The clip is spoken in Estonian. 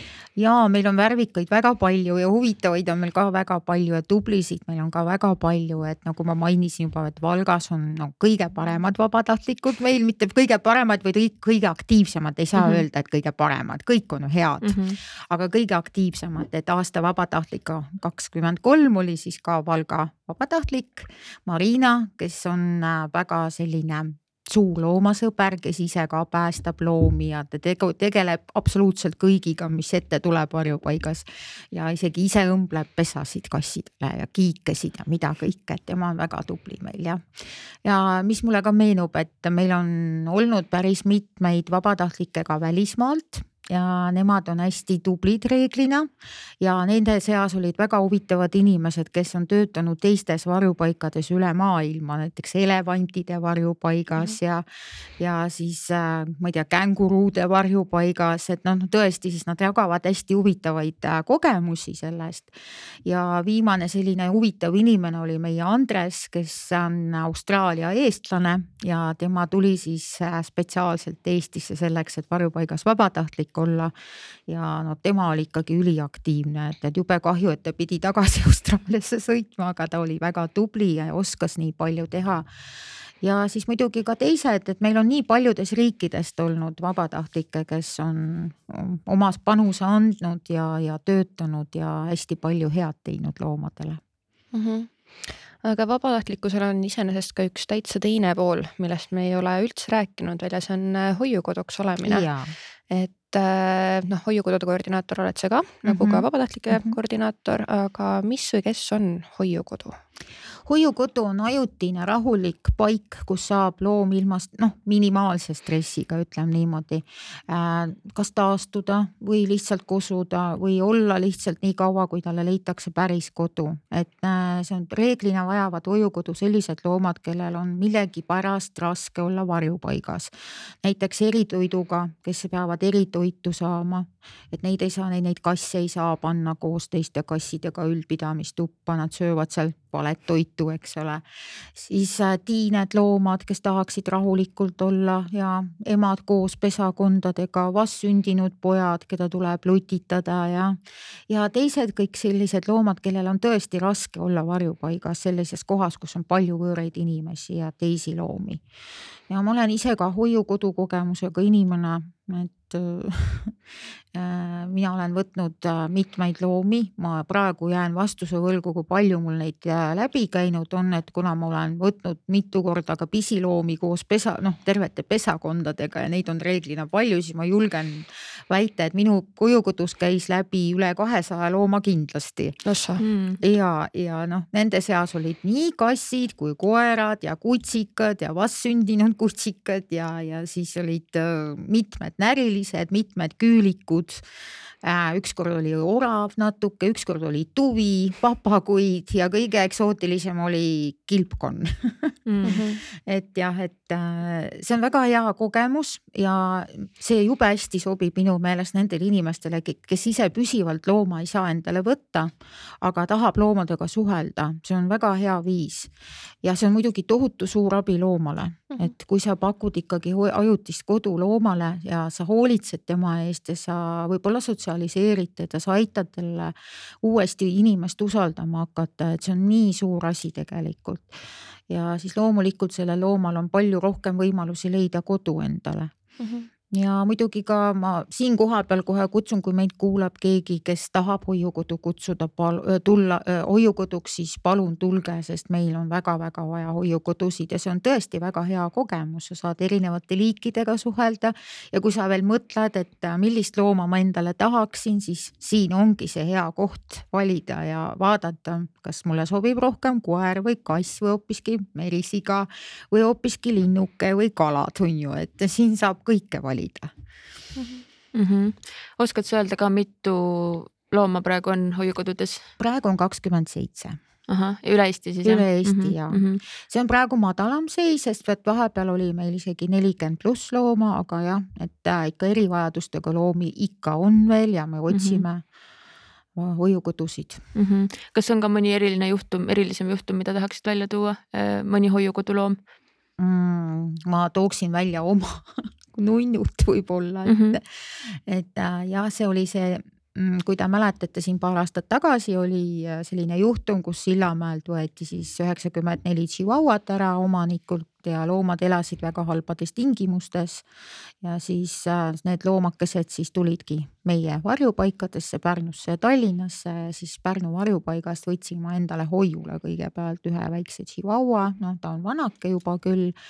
Ja meil on värvikaid väga palju ja huvitavaid on meil ka väga palju ja tublisid meil on ka väga palju, et nagu ma mainisin juba, et Valgas on no kõige paremad vabatahtlikud meil, mitte kõige paremad, vaid kõige aktiivsemad, ei saa mm -hmm. öelda, et kõige paremad, kõik on head mm. -hmm. aga kõige aktiivsemad, et aasta vabatahtlik kakskümmend kolm oli siis ka Valga vabatahtlik Marina, kes on äh, väga selline suur loomasõber, kes ise ka päästab loomi ja ta tegu, tegeleb absoluutselt kõigiga, mis ette tuleb varjupaigas. ja isegi ise õmbleb pesasid kassidele ja kiikesid ja mida kõike, et tema on väga tubli meil jah. ja mis mulle ka meenub, et meil on olnud päris mitmeid vabatahtlikke ka välismaalt ja nemad on hästi tublid reeglina ja nende seas olid väga huvitavad inimesed, kes on töötanud teistes varjupaikades üle maailma, näiteks elevantide varjupaigas mm -hmm. ja, ja siis äh, ma ei tea, känguruude varjupaigas, et noh, tõesti, siis nad jagavad hästi huvitavaid äh, kogemusi sellest. ja viimane selline huvitav inimene oli meie Andres, kes on Austraalia eestlane ja tema tuli siis äh, spetsiaalselt Eestisse selleks, et varjupaigas vabatahtlik olla. ja no tema oli ikkagi üliaktiivne, et, et jube kahju, et ta pidi tagasi Austraaliasse sõitma, aga ta oli väga tubli ja oskas nii palju teha ja siis muidugi ka teised, et meil on nii paljudes riikidest olnud vabatahtlikke, kes on omas panuse andnud ja, ja töötanud ja hästi palju head teinud loomadele mm. -hmm aga vabatahtlikkusel on iseenesest ka üks täitsa teine pool, millest me ei ole üldse rääkinud veel ja see on äh, hoiukoduks olemine. et äh, noh, hoiukodude koordinaator oled sa ka mm, -hmm. nagu ka mhm. vabatahtlike mm -hmm. koordinaator, aga mis või kes on hoiukodu? hoiukodu on ajutine rahulik paik, kus saab loom ilmast noh, minimaalse stressiga, ütleme niimoodi. Äh, kas taastuda või lihtsalt kosuda või olla lihtsalt nii kaua, kui talle leitakse päris kodu, et äh, see on reeglina vajavad hoiukodu sellised loomad, kellel on millegipärast raske olla varjupaigas. näiteks eritoiduga, kes peavad eritoitu saama, et neid ei saa, neid kasse ei saa panna koos teiste kassidega üldpidamistuppa, nad söövad seal valet toitu, eks ole. siis äh, tiined loomad, kes tahaksid rahulikult olla ja emad koos pesakondadega, vastsündinud pojad, keda tuleb lutitada ja, ja teised kõik sellised loomad, kellel on tõesti raske olla varjupaigas sellises kohas, kus on palju võõraid inimesi ja teisi loomi. ja ma olen ise ka hoiukodu kogemusega inimene, et mina olen võtnud äh, mitmeid loomi, ma praegu jään vastuse võlgu, kui palju mul neid äh, läbi käinud on, et kuna ma olen võtnud mitu korda ka pisiloomi koos pesa, noh, tervete pesakondadega ja neid on reeglina palju, siis ma julgen väita, et minu kojukodus käis läbi üle kahesaja looma kindlasti. Mm. ja, ja noh, nende seas olid nii kassid kui koerad ja kutsikad ja vastsündinud kutsikad ja, ja siis olid mitmed närilised, mitmed küülikud. Äh, ükskord oli orav natuke, ükskord oli tuvi, papagoid ja kõige eksootilisem oli kilpkonn mm. -hmm. et jah, et äh, see on väga hea kogemus ja see jube hästi sobib minu meelest nendele inimestele, kes ise püsivalt looma ei saa endale võtta, aga tahab loomadega suhelda, see on väga hea viis. ja see on muidugi tohutu suur abi loomale mm, -hmm. et kui sa pakud ikkagi ajutist kodu loomale ja sa hoolitsed tema eest ja sa võib-olla sotsialiseerid teda, sa aitad talle uuesti inimest usaldama hakata, et see on nii suur asi tegelikult. ja siis loomulikult sellel loomal on palju rohkem võimalusi leida kodu endale mm. -hmm ja muidugi ka ma siin kohapeal kohe kutsun, kui meid kuulab keegi, kes tahab hoiukodu kutsuda, tulla hoiukoduks, siis palun tulge, sest meil on väga-väga vaja hoiukodusid ja see on tõesti väga hea kogemus, sa saad erinevate liikidega suhelda. ja kui sa veel mõtled, et äh, millist looma ma endale tahaksin, siis siin ongi see hea koht valida ja vaadata, kas mulle sobib rohkem koer või kass või hoopiski merisiga või hoopiski linnuke või kalad on ju, et siin saab kõike valida valida mm. -hmm. oskad sa öelda ka, mitu looma praegu on hoiukodudes? praegu on kakskümmend seitse ahah, üle Eesti siis üle Eesti mm -hmm. ja mm, -hmm. see on praegu madalam seis, sest et vahepeal oli meil isegi nelikümmend pluss looma, aga jah, et äh, ikka erivajadustega loomi ikka on veel ja me otsime mm -hmm. hoiukodusid mm. -hmm. kas on ka mõni eriline juhtum, erilisem juhtum, mida tahaksid välja tuua, äh, mõni hoiukoduloom mm,? ma tooksin välja oma nunnud võib-olla, et mm, -hmm. et äh, jah, see oli see, mm, kui te mäletate, siin paar aastat tagasi oli äh, selline juhtum, kus Sillamäelt võeti siis üheksakümmend neli tšivauat ära omanikult ja loomad elasid väga halbades tingimustes. ja siis äh, need loomakesed siis tulidki meie varjupaikadesse Pärnusse ja Tallinnasse. Siis Pärnu varjupaigast võtsin ma endale hoiule kõigepealt ühe väikse tšivaua, noh, ta on vanake juba küll.